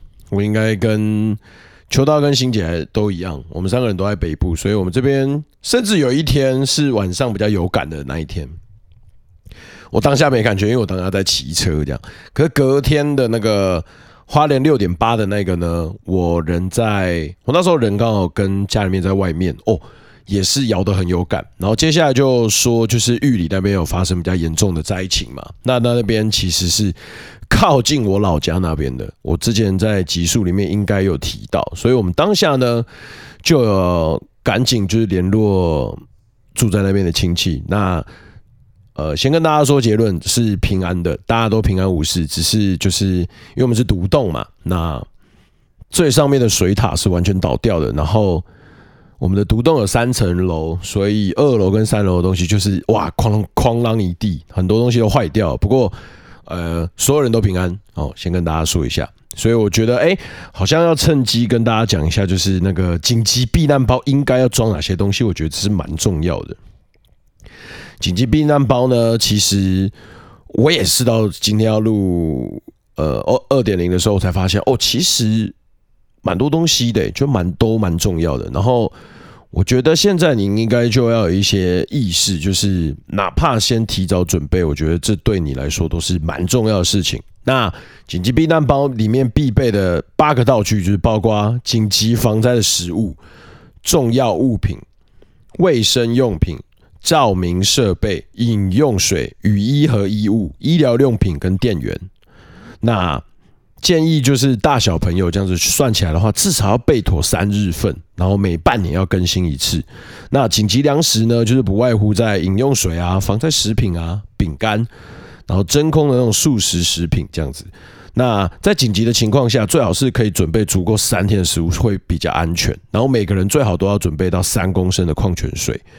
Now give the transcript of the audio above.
我应该跟秋刀跟欣姐都一样，我们三个人都在北部，所以我们这边甚至有一天是晚上比较有感的那一天。我当下没感觉，因为我当下在骑车这样。可是隔天的那个花莲六点八的那个呢，我人在，我那时候人刚好跟家里面在外面哦，也是摇得很有感。然后接下来就说，就是玉里那边有发生比较严重的灾情嘛，那那那边其实是靠近我老家那边的，我之前在集数里面应该有提到，所以我们当下呢就有赶紧就是联络住在那边的亲戚，那。呃，先跟大家说结论是平安的，大家都平安无事，只是就是因为我们是独栋嘛，那最上面的水塔是完全倒掉的，然后我们的独栋有三层楼，所以二楼跟三楼的东西就是哇哐哐啷一地，很多东西都坏掉了。不过呃，所有人都平安哦，先跟大家说一下。所以我觉得，哎、好像要趁机跟大家讲一下，就是那个紧急避难包应该要装哪些东西，我觉得这是蛮重要的。紧急避难包呢，其实我也是到今天要录呃二二点零的时候，我才发现哦，其实蛮多东西的，就蛮多蛮重要的。然后我觉得现在您应该就要有一些意识，就是哪怕先提早准备，我觉得这对你来说都是蛮重要的事情。那紧急避难包里面必备的八个道具，就是包括紧急防灾的食物、重要物品、卫生用品、照明设备、饮用水、雨衣和衣物、医疗用品跟电源。那建议就是大小朋友这样子算起来的话，至少要备妥三日份，然后每半年要更新一次。那紧急粮食呢，就是不外乎在饮用水啊、防晒食品啊、饼干，然后真空的那种速食食品这样子。那在紧急的情况下，最好是可以准备足够三天的食物，会比较安全。然后每个人最好都要准备到三公升的矿泉水。